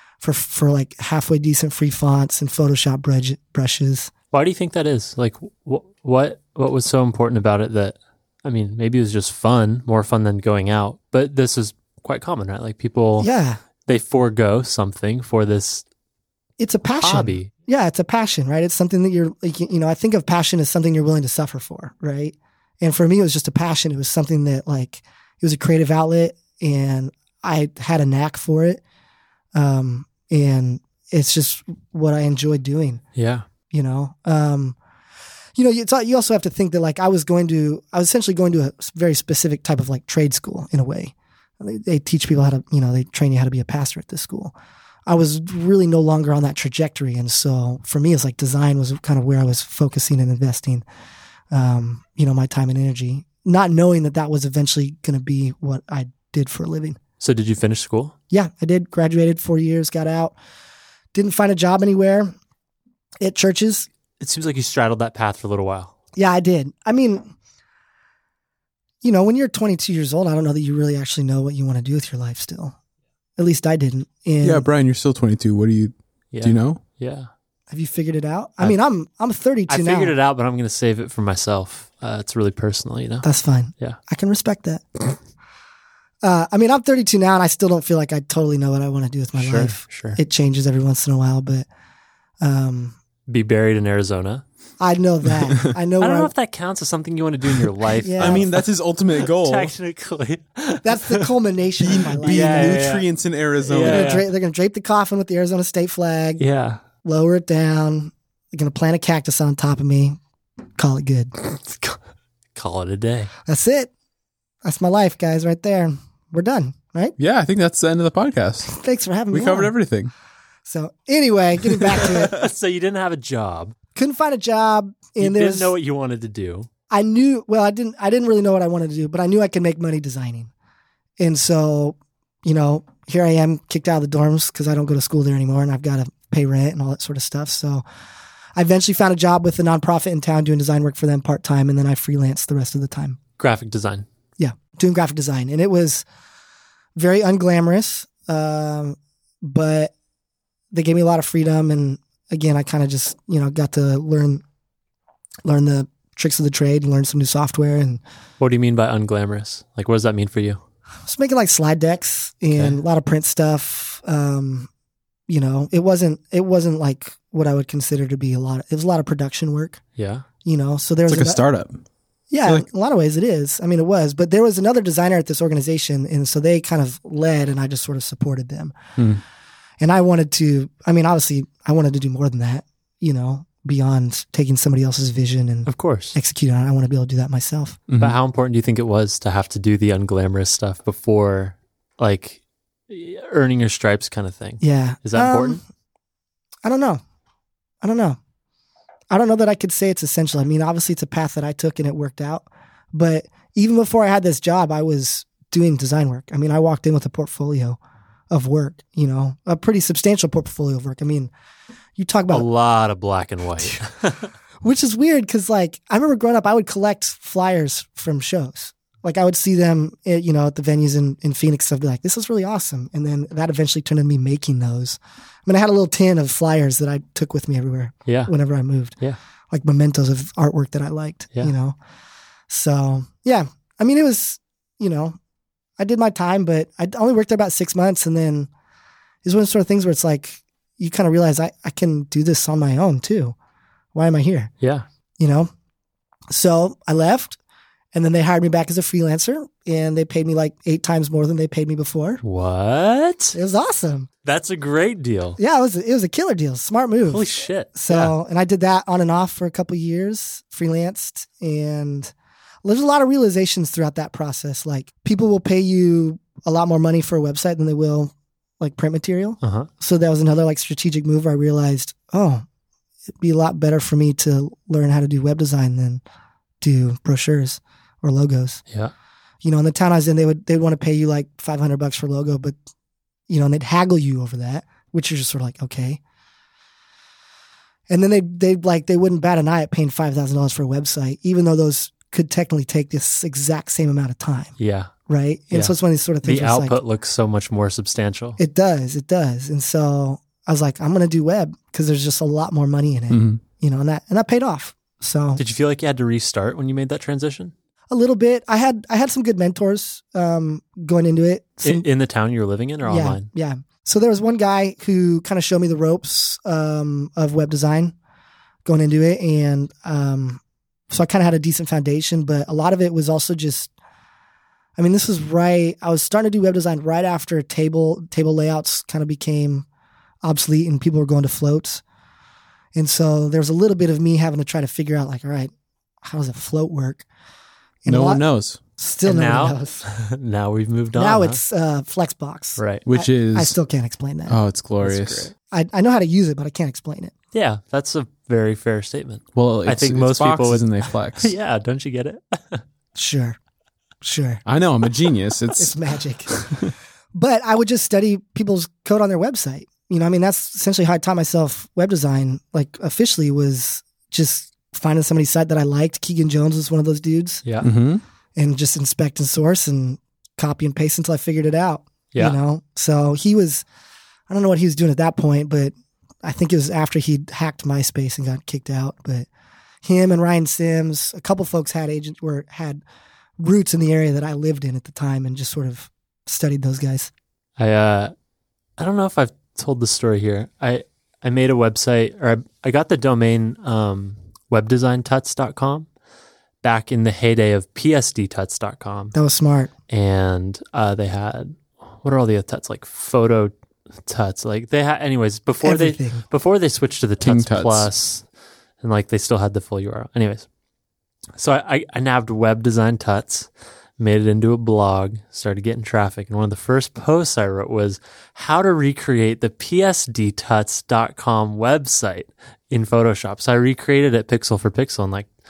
for, for like halfway decent free fonts and Photoshop brush, brushes. Why do you think that is? Like, wh- what what was so important about it that, I mean, maybe it was just fun, more fun than going out. But this is quite common, right? Like people Yeah. they forego something for this It's a passion. hobby. Yeah. It's a passion, right? It's something that you're like, you know, I think of passion as something you're willing to suffer for, right? And for me, it was just a passion. It was something that like, it was a creative outlet and I had a knack for it. Um, and it's just what I enjoy doing, Yeah. you know? Um, you know, it's, you also have to think that like I was going to, I was essentially going to a very specific type of like trade school in a way. They, they teach people how to, you know, they train you how to be a pastor at this school. I was really no longer on that trajectory. And so for me, it's like design was kind of where I was focusing and investing, um, you know, my time and energy, not knowing that that was eventually going to be what I did for a living. So did you finish school? Yeah, I did. Graduated four years, got out, didn't find a job anywhere at churches. It seems like you straddled that path for a little while. Yeah, I did. I mean, you know, when you're 22 years old, I don't know that you really actually know what you want to do with your life still. At least I didn't. And Yeah, Brian, you're still 22. What do you Yeah. do? You know? Yeah. have you figured it out? I, I- mean, I'm I'm 32 I now. figured it out, but I'm going to save it for myself. Uh, it's really personal, you know. That's fine. Yeah. I can respect that. uh, I mean, I'm 32 now and I still don't feel like I totally know what I want to do with my sure. life. Sure. It changes every once in a while, but um, Be buried in Arizona. I know that. I know I where don't I, know if that counts as something you want to do in your life. Yeah. I mean, that's his ultimate goal. Technically. that's the culmination of my life. Be Yeah, yeah, yeah. nutrients in Arizona. They're, gonna Yeah. dra- they're gonna drape the coffin with the Arizona state flag, yeah. lower it down. They're gonna plant a cactus on top of me. Call it good. Call it a day. That's it. That's my life, guys, right there. We're done, right? Yeah, I think that's the end of the podcast. Thanks for having We me. covered on. everything. So anyway, getting back to it. so you didn't have a job. Couldn't find a job and you there's didn't know what you wanted to do. I knew well I didn't I didn't really know what I wanted to do, but I knew I could make money designing. And so, you know, here I am kicked out of the dorms because I don't go to school there anymore and I've got to pay rent and all that sort of stuff. So I eventually found a job with a nonprofit in town doing design work for them part time and then I freelanced the rest of the time. Graphic design. Yeah, doing graphic design. And it was very unglamorous, um, but they gave me a lot of freedom. And again, I kind of just, you know, got to learn learn the tricks of the trade and learn some new software and What do you mean by unglamorous? Like, what does that mean for you? just making like slide decks and a lot of print stuff. Um, you know, it wasn't it wasn't like what I would consider to be a lot. Of, it was a lot of production work. Yeah. You know, so there It's was like a an- startup. Yeah, So, in a lot of ways it is. I mean, it was, but there was another designer at this organization, and so they kind of led, and I just sort of supported them. Hmm. And I wanted to. I mean, obviously, I wanted to do more than that. You know, beyond taking somebody else's vision and Of course. executing on it, I want to be able to do that myself. But how important do you think it was to have to do the unglamorous stuff before, like, earning your stripes kind of thing? Yeah, Um, Is that important? I don't know. I don't know. I don't know that I could say it's essential. I mean, obviously, it's a path that I took and it worked out. But even before I had this job, I was doing design work. I mean, I walked in with a portfolio of work, you know, a pretty substantial portfolio of work. I mean, you talk A about, lot of black and white. which is weird because, like, I remember growing up, I would collect flyers from shows. Like, I would see them, eh, you know, at the venues in, in Phoenix. I'd be like, this is really awesome. And then that eventually turned into me making those. I mean, I had a little tin of flyers that I took with me everywhere yeah. whenever I moved. Yeah. Like mementos of artwork that I liked, Yeah. you know? So, yeah. I mean, it was, you know, I did my time, but I only worked there about six months. And then it's one of those sort of things where it's like, you kind of realize I, I can do this on my own too. Why am I here? Yeah. You know? So I left and then they hired me back as a freelancer and they paid me like eight times more than they paid me before. What? It was awesome. That's a great deal. Yeah. It was, it was a killer deal. Smart move. Holy shit. So, and I did that on and off for a couple of years, freelanced, and there's a lot of realizations throughout that process. Like people will pay you a lot more money for a website than they will like print material. Uh huh. So that was another like strategic move. Where I realized, oh, it'd be a lot better for me to learn how to do web design than do brochures or logos. Yeah. You know, in the town I was in, they would they'd want to pay you like 500 bucks for logo, but you know, and they'd haggle you over that, which you're just sort of like, okay. And then they they like they wouldn't bat an eye at paying five thousand dollars for a website, even though those could technically take this exact same amount of time, Yeah. right? And Yeah. so it's one of these sort of things. The where it's like- output looks so much more substantial. it does, it does. And so I was like, I'm gonna do web because there's just a lot more money in it, Mhm. you know, and that and that paid off. So Mm-hmm. Did you feel like you had to restart when you made that transition a little bit. I had I had some good mentors um, going into it. Some, in, in the town you were living in or yeah, online? Yeah. So there was one guy who kind of showed me the ropes um, of web design going into it, and um, so I kind of had a decent foundation. But a lot of it was also just, I mean, this was right. I was starting to do web design right after table table layouts kind of became obsolete, and people were going to floats, and so there was a little bit of me having to try to figure out, like, all right, how does a float work? And No a lot- one knows, Still, And no now, one knows. now we've moved on. now huh? it's uh, Flexbox. right. which is I still can't explain that. oh, it's That's glorious. great. I, I know how to use it, but I can't explain it. Yeah, that's a very fair statement. Well, it's, I think most people would- and they flex. yeah, don't you get it? Sure. Sure. I know I'm a genius. It's It's magic. but I would just study people's code on their website. You know, I mean, that's essentially how I taught myself web design, like officially, was just finding somebody's site that I liked. Keegan Jones was one of those dudes, Yeah. hmm and just inspect and source and copy and paste until I figured it out. Yeah. You know, so he was, I don't know what he was doing at that point, but I think it was after he hacked MySpace and got kicked out. But him and Ryan Sims, a couple folks had agents were had roots in the area that I lived in at the time, and just sort of studied those guys. I uh, I don't know if I've told the story here. I I made a website or I, I got the domain um, webdesigntuts.com back in the heyday of psdtuts.com That was smart. and uh, they had what are all the other tuts like photo tuts like they had anyways before Everything. they before they switched to the Ting tuts, Tuts. Plus, and like they still had the full URL anyways so I, I, I nabbed web design tuts made it into a blog, started getting traffic. And one of the first posts I wrote was how to recreate the psdtuts.com website in Photoshop. So I recreated it pixel for pixel and like